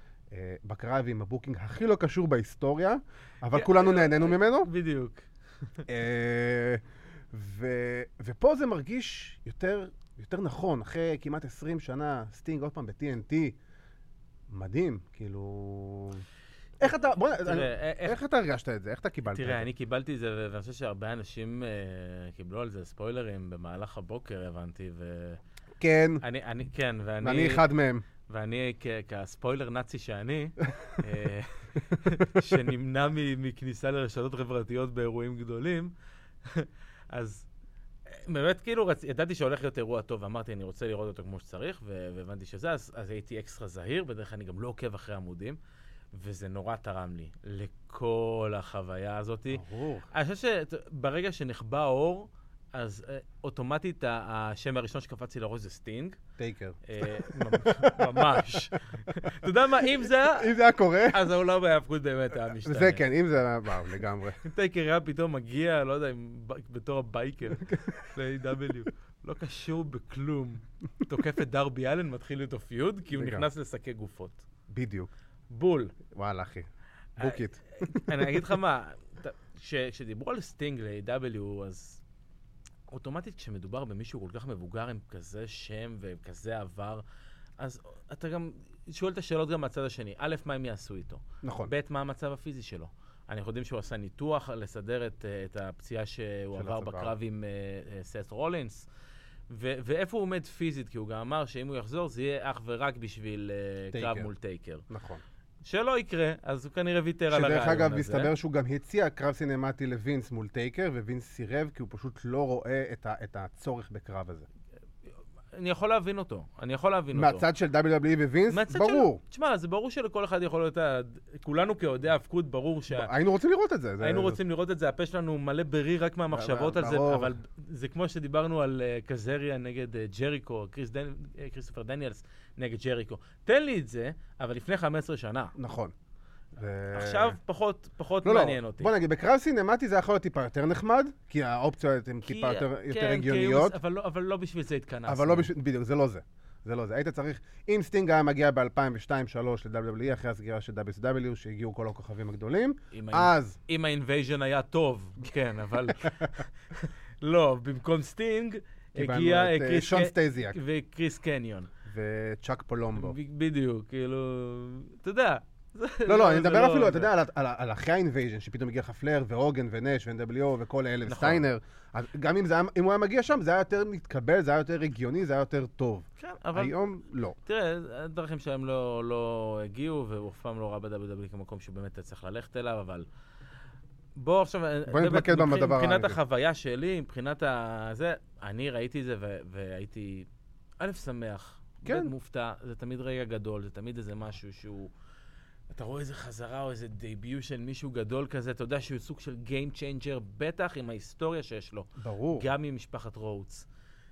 אה, בקרב עם הבוקינג הכי לא קשור בהיסטוריה, אבל כן, כולנו אה, נהנינו ממנו. בדיוק. אה, ו, ופה זה מרגיש יותר, יותר נכון, אחרי כמעט 20 שנה, סטינג עוד פעם ב-TNT, מדהים, כאילו... איך אתה, בוא, אה, תראה, אני, אה, איך- איך, אתה הרגשת את זה? איך אתה קיבלת תראה, את זה? אני קיבלתי את זה, ו- ואני חושב שהרבה אנשים אה, קיבלו על זה ספוילרים במהלך הבוקר, הבנתי, ואני, כן, אני, כן, ואני, ואני אחד מהם. ואני כ- כספוילר נאצי שאני, אה, שנמנע מ- מכניסה לרשתות חברתיות באירועים גדולים, אז אה, באמת, כאילו, רצ... ידעתי שהולך להיות אירוע טוב, ואמרתי, אני רוצה לראות אותו כמו שצריך, ו- והבנתי שזה, אז, אז הייתי אקסטרה זהיר, בדרך כלל אני גם לא עוקב אחרי עמודים, וזה נורא תרם לי, לכל החוויה הזאתי. ברור. אני חושב שברגע שנחבא האור, אז אה, אוטומטית ה- השם הראשון שקפץ לי לראש זה סטינג. טייקר. אה, ממש- ממש. אתה יודע מה, אם זה היה, אם זה היה קורה, אז העולם ההיאבקות באמת היה משתנה. זה כן, אם זה היה, וואו, לגמרי. אם טייקר היה פתאום מגיע, לא יודע, עם ב- בתור הבייקר ל-AW, לא קשור בכלום. תוקף את דרבי אלן, מתחיל איתו פיוד, כי הוא לגמרי. נכנס לשקי גופות. בדיוק. בול. וואלה, אחי. בוקיט. אני אגיד לך מה, אתה- כש- כשדיברו על סטינג ל-AW, אז אוטומטית כשמדובר במישהו כל כך מבוגר עם כזה שם וכזה עבר, אז אתה גם שואל את השאלות גם מהצד השני. א', מה הם יעשו איתו? נכון. ב', מה המצב הפיזי שלו? אנחנו יודעים שהוא עשה ניתוח לסדר את, אה, את הפציעה שהוא של עבר הצוואר. בקרב עם אה, אה, סט רולינס, ו- ואיפה הוא עומד פיזית? כי הוא גם אמר שאם הוא יחזור זה יהיה אך ורק בשביל אה, טייקר. קרב מול טייקר. נכון. שלא יקרה, אז הוא כנראה ויתר על הרעיון שדרך הזה. אגב, מסתבר שהוא גם הציע קרב סינמטי לווינס מול טייקר, ווינס סירב כי הוא פשוט לא רואה את ה- את הצורך בקרב הזה. אני יכול להבין אותו, אני יכול להבין כן, אותו. מהצד של WWE מהצד ווינס, של- ברור. תשמע, זה ברור שלכל אחד יכול להיות... ה- כולנו כאוהדי האבקות, ברור שה... היינו רוצים לראות את זה. זה- כן. היינו רוצים לראות את זה, הפה שלנו מלא ברי רק מהמחשבות על זה, אה, ברור. אבל זה כמו שדיברנו על אה, קזריה נגד אה, ג'ריקו, קריס דנ- אה, כריסטופר דניאלס נגד ג'ריקו. תן לי את זה, אבל לפני 15 שנה. נכון. ו- עכשיו פחות פחות אה. לא, לא, מעניין אותי. בוא נגיד, בקרב סינמטי זה יכול להיות טיפה יותר נחמד, כי האופציות הן כי- טיפה יותר כן, יותר כי- הגיוניות, אבל לא- אבל לא בשביל זה התכנסנו. אבל לא בשביל, בדיוק, זה לא זה. זה לא זה. היית צריך, אם סטינג היה מגיע ב-2002-2003 ל-WWE, E, אחרי הסגירה של WCW, שהגיעו כל הכוכבים הגדולים, אם היינו- אז, אם האינבייז'ן היה טוב, כן, אבל... לא, במקום סטינג, קיבלנו הגיע אה, את אה, קריס שון ק- סטייזיאק וקריס קניון. וצ'אק פולומבו. ב- בדיוק, כאילו... אתה יודע. זה- לא, לא, אני זה מדבר אפילו, אתה זה. יודע, על ה- על ה- על אחרי האינבייז'ן, שפתאום הגיע לך פלר והוגן ונש ו-NWO וכל אלה, נכון. וסטיינר. אז גם אם זה היה- אם הוא היה מגיע שם, זה היה יותר מתקבל, זה היה יותר הגיוני, זה היה יותר טוב. כן, אבל היום, לא. תראה, הדרכים שלהם לא, לא הגיעו, והוא אף פעם לא ראה ב-WWE כמקום שהוא באמת היה צריך ללכת אליו, אבל... בוא עכשיו... בוא באמת, נתמקד מבח- בדבר מבחינת האנגלי. החוויה שלי, מבחינת ה... זה, אני ראיתי את זה ו- והייתי, א', שמח, כן. ב', מופתע, זה תמיד רגע גדול, זה תמיד איזה משהו שהוא... אתה רואה איזה חזרה או איזה דייביו של מישהו גדול כזה, אתה יודע שהוא סוג של Game Changer, בטח עם ההיסטוריה שיש לו. ברור. גם עם משפחת רודס.